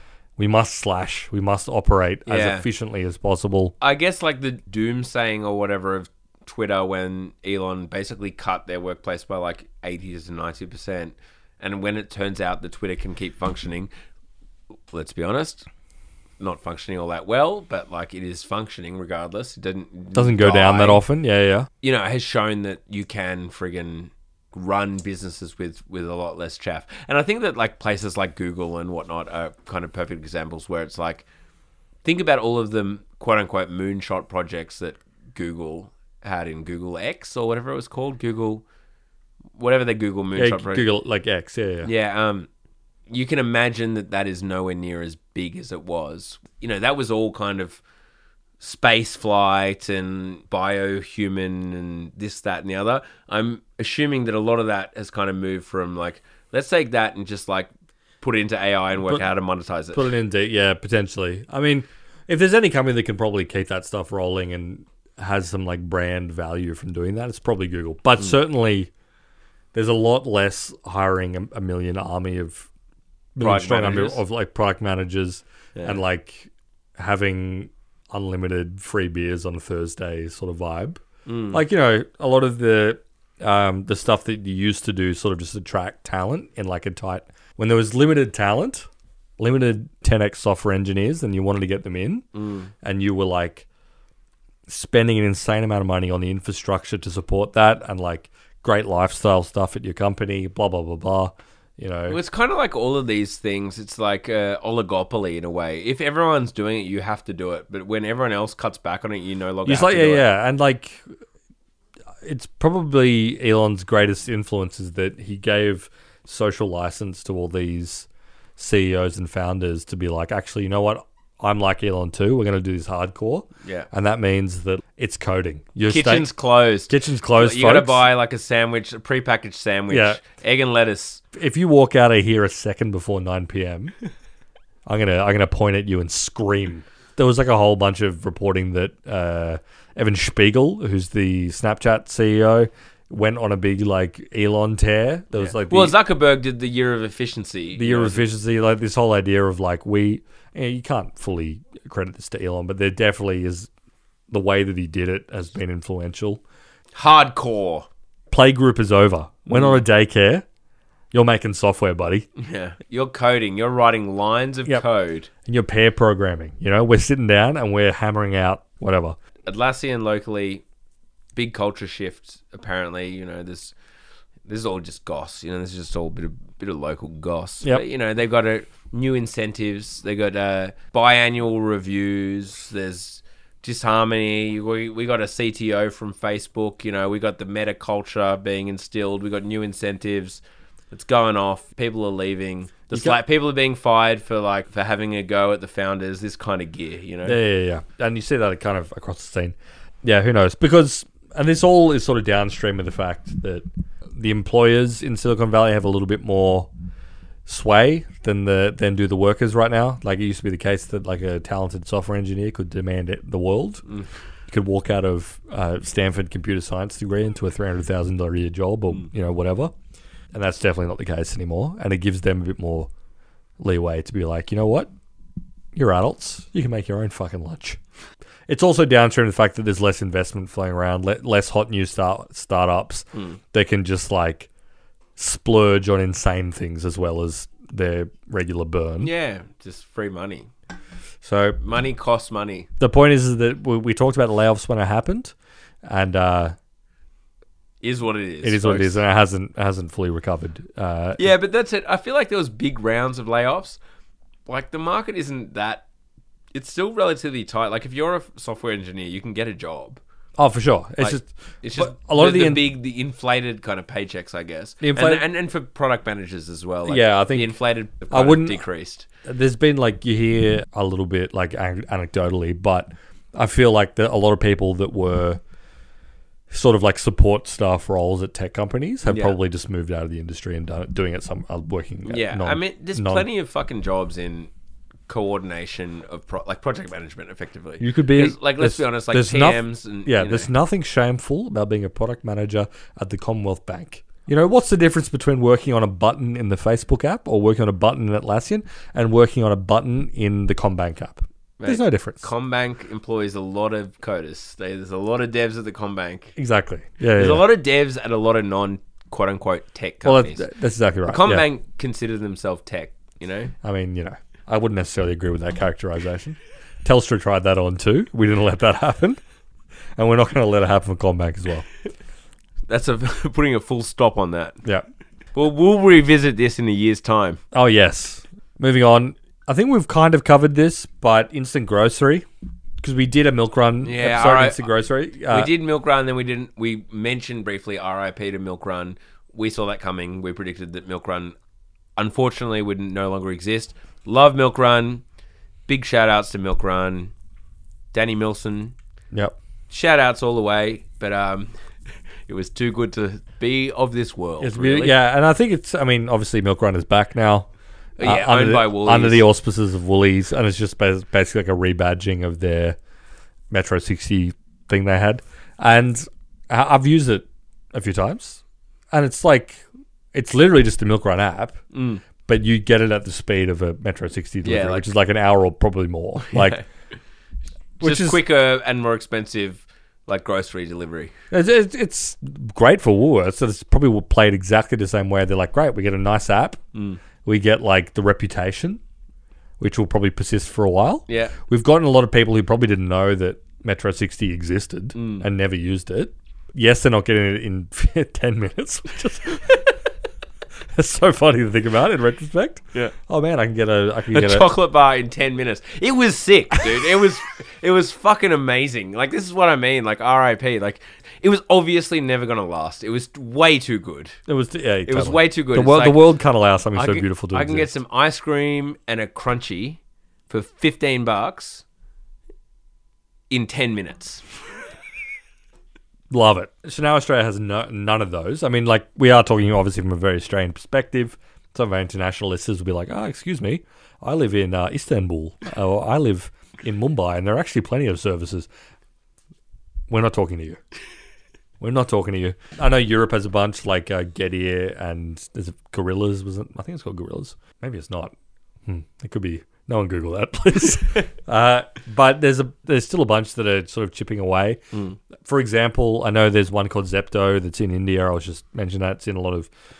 We must slash. We must operate Yeah. as efficiently as possible. I guess like the doomsaying or whatever of Twitter when Elon basically cut their workplace by like 80 to 90%. And when it turns out that Twitter can keep functioning, let's be honest, not functioning all that well, but like it is functioning regardless. It doesn't Doesn't go down that die. often. Yeah, yeah. you know, has shown that you can friggin' run businesses with with a lot less chaff. And I think that like places like Google and whatnot are kind of perfect examples where it's like, think about all of the quote unquote moonshot projects that Google had in Google X or whatever it was called, Google, whatever the Google moonshot yeah project. Google like X. Yeah, yeah. Yeah, um, you can imagine that that is nowhere near as big as it was. You know, that was all kind of space flight and biohuman and this, that, and the other. I'm assuming that a lot of that has kind of moved from like, let's take that and just like put it into AI and work out how to monetize it. Put it in deep. Yeah, potentially. I mean, if there's any company that can probably keep that stuff rolling and has some like brand value from doing that, it's probably Google. Hmm. But certainly, there's a lot less hiring a, a million army of million Product strong army managers. of like product managers and like having unlimited free beers on a Thursday sort of vibe. Hmm. Like you know, a lot of the um, the stuff that you used to do sort of just attract talent in like a tight when there was limited talent, limited 10x software engineers, and you wanted to get them in, Mm. and you were like spending an insane amount of money on the infrastructure to support that, and like great lifestyle stuff at your company, blah blah blah blah. You know, Well, It's kind of like all of these things. It's like a oligopoly in a way. If everyone's doing it, you have to do it. But when everyone else cuts back on it, you no longer He's have like, to yeah, do it. yeah, and like, it's probably Elon's greatest influence is that he gave E social license to all these CEOs and founders to be like, actually, you know what? I'm like Elon too. We're going to do this hardcore. Yeah. And that means that it's coding. Your sta- Kitchen's closed. kitchen's closed. you got to folks. buy like a sandwich, a prepackaged sandwich, Yeah. egg and lettuce. If you walk out of here a second before 9 p.m., I'm gonna I'm gonna point at you and scream. There was like a whole bunch of reporting that uh, Evan Spiegel, who's the Snapchat CEO, went on a big like Elon tear. There was like the, Well, Zuckerberg did the year of efficiency. the you year know, of efficiency, like this whole idea of like we eh, you can't fully credit this to Elon, but there definitely is the way that he did it has been influential. hardcore. Playgroup is over. Went Mm. on a daycare. You're making software, buddy. Yeah. You're coding. You're writing lines of Yep. code. And you're pair programming. You know, we're sitting down and we're hammering out whatever. Atlassian locally, big culture shift. Apparently, you know this. This is all just goss. You know, this is just all a bit of bit of local goss. Yep. But, you know, they've got a, new incentives. They got uh, biannual reviews. There's disharmony. We we got a CTO from Facebook. You know, we got the meta culture being instilled. We got new incentives. It's going off. People are leaving. The got- slight people are being fired for like for having a go at the founders. This kind of gear, you know. Yeah, yeah, yeah. And you see that kind of across the scene. Yeah, who knows? Because and this all is sort of downstream of the fact that the employers in Silicon Valley have a little bit more sway than the than do the workers right now. Like it used to be the case that like a talented software engineer could demand it, the world. You could walk out of uh, Stanford computer science degree into a three hundred thousand dollar a year job, or you know whatever. And that's definitely not the case anymore. And it gives them a bit more leeway to be like, you know what, you're adults. You can make your own fucking lunch. It's also downstream to the fact that there's less investment flowing around, le- less hot new start- startups that can just like splurge on insane things as well as their regular burn. Yeah, just free money. So Money costs money. the point is, is that we, we talked about the layoffs when it happened, and uh, Is what it is. it is what it folks. is, and it hasn't hasn't fully recovered. Uh, Yeah, but that's it. I feel like there was big rounds of layoffs. Like the market isn't that. It's still relatively tight. Like if you're a software engineer, you can get a job. oh, for sure. It's just It's but just a lot of the, in- big, the inflated kind of paychecks, I guess. The inflated- and, and and for product managers as well. like, Yeah, I think- the inflated. kind I of wouldn't- decreased. there's been like you hear a little bit like an- anecdotally, but I feel like that a lot of people that were sort of like support staff roles at tech companies have Yeah. probably just moved out of the industry and done it, doing it some uh, working. at Yeah, I non- mean, there's non- plenty of fucking jobs in coordination of pro- like project management, effectively. You could be 'Cause, like, let's be there's- honest, like there's TMs noth- and yeah, you know. there's nothing shameful about being a product manager at the Commonwealth Bank. You know, what's the difference between working on a button in the Facebook app or working on a button in Atlassian and working on a button in the Combank app? There's Mate, no difference. Combank employs a lot of coders. They, there's a lot of devs at the Combank. exactly. Yeah. yeah, There's yeah. a lot of devs at a lot of non quote unquote tech Well, companies. that's, that's exactly right. yeah. Combank consider themselves tech, you know? I mean, you know, I wouldn't necessarily agree with that characterization. Telstra tried that on too. We didn't let that happen. And we're not going to let it happen for Combank as well. That's a putting a full stop on that. Yeah. Well, we'll revisit this in a year's time. Oh, yes. Moving on. I think we've kind of covered this, but instant grocery, because we did a milk run Yeah, episode, alright. instant grocery. Uh, we did Milk Run, then we didn't. We mentioned briefly RIP to Milk Run. We saw that coming. We predicted that Milk Run, unfortunately, would no longer exist. Love Milk Run. Big shout outs to Milk Run. Danny Milson. Yep. Shout outs all the way. But um, it was too good to be of this world. It's really. really? Yeah, and I think it's, I mean, obviously Milk Run is back now. Yeah, uh, owned under by the, Woolies. Under the auspices of Woolies, and it's just bas- basically like a rebadging of their Metro 60 thing they had. And I- I've used it a few times, and it's like, it's literally just the Milk Run app, but you get it at the speed of a Metro 60 delivery, Mm. like- which is like an hour or probably more. Like, just quicker and more expensive, like grocery delivery. It's, it's, it's great for Woolworths. So it's probably will play it exactly the same way. They're like, great, we get a nice app. Mm. We get like the reputation, which will probably persist for a while. Yeah. We've gotten a lot of people who probably didn't know that Metro 60 existed Mm. and never used it. Yes, they're not getting it in 10 minutes. Which is It's so funny to think about in retrospect. Yeah. Oh man, I can get a I can A get a chocolate bar in ten minutes. It was sick, dude. It was it was fucking amazing. Like this is what I mean. Like R.I.P. Like it was obviously never gonna last. It was way too good. it was yeah, It was way too good. The It's world like, the world can't allow something I so can- beautiful to I can get exist. some ice cream and a crunchy, for 15 bucks in 10 minutes. Love it. So now Australia has no, none of those. I mean, like, we are talking obviously from a very Australian perspective. Some of our international listeners will be like, oh, excuse me, I live in uh, Istanbul or I live in Mumbai, and there are actually plenty of services. We're not talking to you. We're not talking to you. I know Europe has a bunch, like uh, Gettier and there's a Gorillas, wasn't I think it's called Gorillas. Maybe it's not. Hmm, it could be. No one Google that, please. uh, but there's a there's still a bunch that are sort of chipping away. For example, I know there's one called Zepto that's in India. I was just mentioning that it's in a lot of